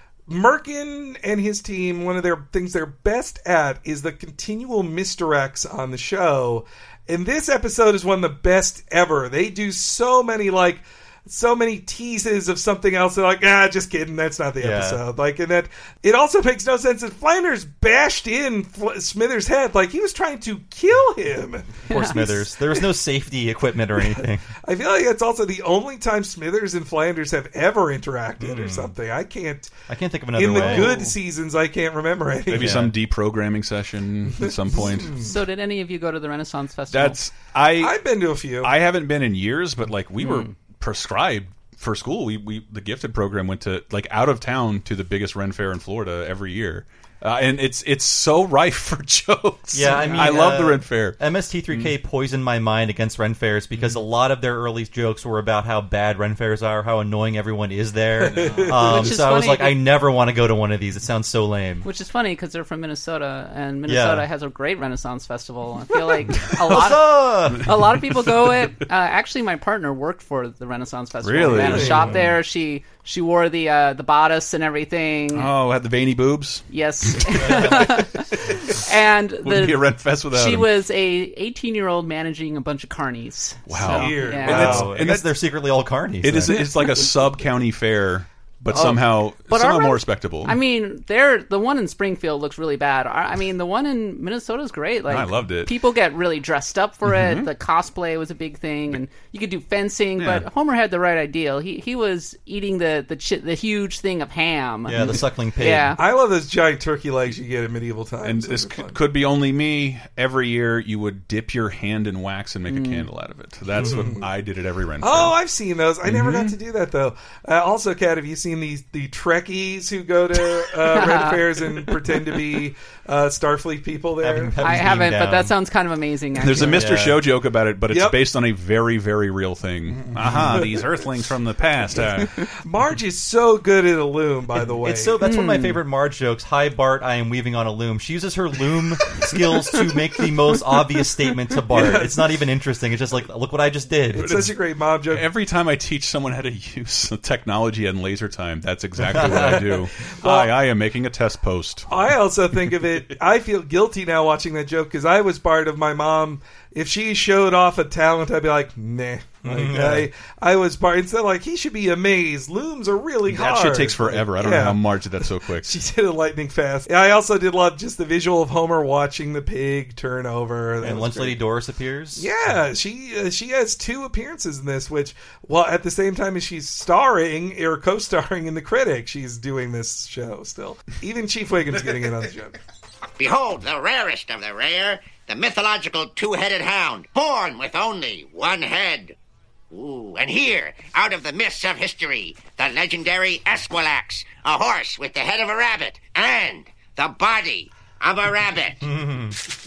Merkin and his team. One of their things they're best at is the continual misdirects on the show, and this episode is one of the best ever. They do so many like. So many teases of something else. They're like, ah, just kidding. That's not the Yeah. episode. Like, and that it also makes no sense that Flanders bashed in Fl- Smithers' head like he was trying to kill him. Poor Smithers. There was no safety equipment or anything. I feel like that's also the only time Smithers and Flanders have ever interacted or something. I can't. I can't think of another In the way. good seasons, I can't remember Maybe any. some deprogramming session at some point. So, did any of you go to the Renaissance Festival? That's I. I've been to a few. I haven't been in years, but like we were prescribed for school. We, we the gifted program went to like out of town to the biggest Ren Fair in Florida every year, uh, and it's it's so rife for jokes. Yeah, I mean, I love the uh, Ren Fair. MST3K Mm-hmm. poisoned my mind against Ren Fairs because a lot of their early jokes were about how bad Ren Fairs are, how annoying everyone is there. Um, Which is so I was funny like, that- I never want to go to one of these. It sounds so lame. Which is funny because they're from Minnesota, and Minnesota Yeah. has a great Renaissance festival. I feel like a lot, What's of, up? a lot of people go. It uh, actually, my partner worked for the Renaissance festival. Really? in yeah, Really? shop there. She she wore the uh, the bodice and everything. Oh, had the veiny boobs. Yes, and Wouldn't be a the. red fest without She him. was a 18 year old managing a bunch of carnies. Wow. So, Weird. yeah. And that's- Wow. Oh, and I guess that's- they're secretly all carnies. It is. then. It's like a sub county fair, but somehow But somehow our- more respectable. I mean, there the one in Springfield looks really bad. I I mean, the one in Minnesota's great. Like I loved it. Mm-hmm. People get really dressed up for it. The cosplay was a big thing, and you could do fencing. But Homer had the right ideal. He he was eating the the chi- the huge thing of ham. yeah, the suckling pig. Yeah. I love those giant turkey legs you get in medieval times. and Those this are c- fun. could be only me. Every year, you would dip your hand in wax and make a candle out of it. That's what I did at every Ren. Oh, I've seen those. I never got to do that though. Uh, also, Kat, have you seen these the Trekkies who go to uh, red fairs and pretend to be uh, Starfleet people there? Having- having I his haven't, beam but that down. sounds kind of amazing. Actually. There's a Mr. Yeah. Show joke about it, but it's Yep. based on a very, very real thing. Mm-hmm. Aha! These Earthlings from the past. Uh, Marge is so good at a loom, by the way. It's so that's one of Hmm. my favorite Marge jokes. Hi Bart, I am weaving on a loom. She uses her loom skills to make the most obvious statement to Bart. It's not even interesting. It's just like, look what I just did. It's such a great mom joke. every time I teach someone how to use the technology and laser time, that's exactly what I do. I, I am making a test post. I also think of it. I feel guilty now watching that joke because I was part of my mom. If she showed off a talent, I'd be like, nah. Like, Mm-hmm. I, I was part. Instead, like he should be amazed. Looms are really That hard. shit takes forever. I don't know Yeah. how Marge did that so quick. She did it lightning fast. Yeah, I also did love just the visual of Homer watching the pig turn over. That and was Lunch great. Lady Doris appears. Yeah, she uh, she has two appearances in this, which well at the same time as she's starring or co-starring in the critic, she's doing this show still. Even Chief Wiggum's getting in on the joke. Behold, the rarest of the rare, the mythological two headed hound, born with only one head. Ooh, and here, out of the mists of history, the legendary Esquilax, a horse with the head of a rabbit and the body of a rabbit.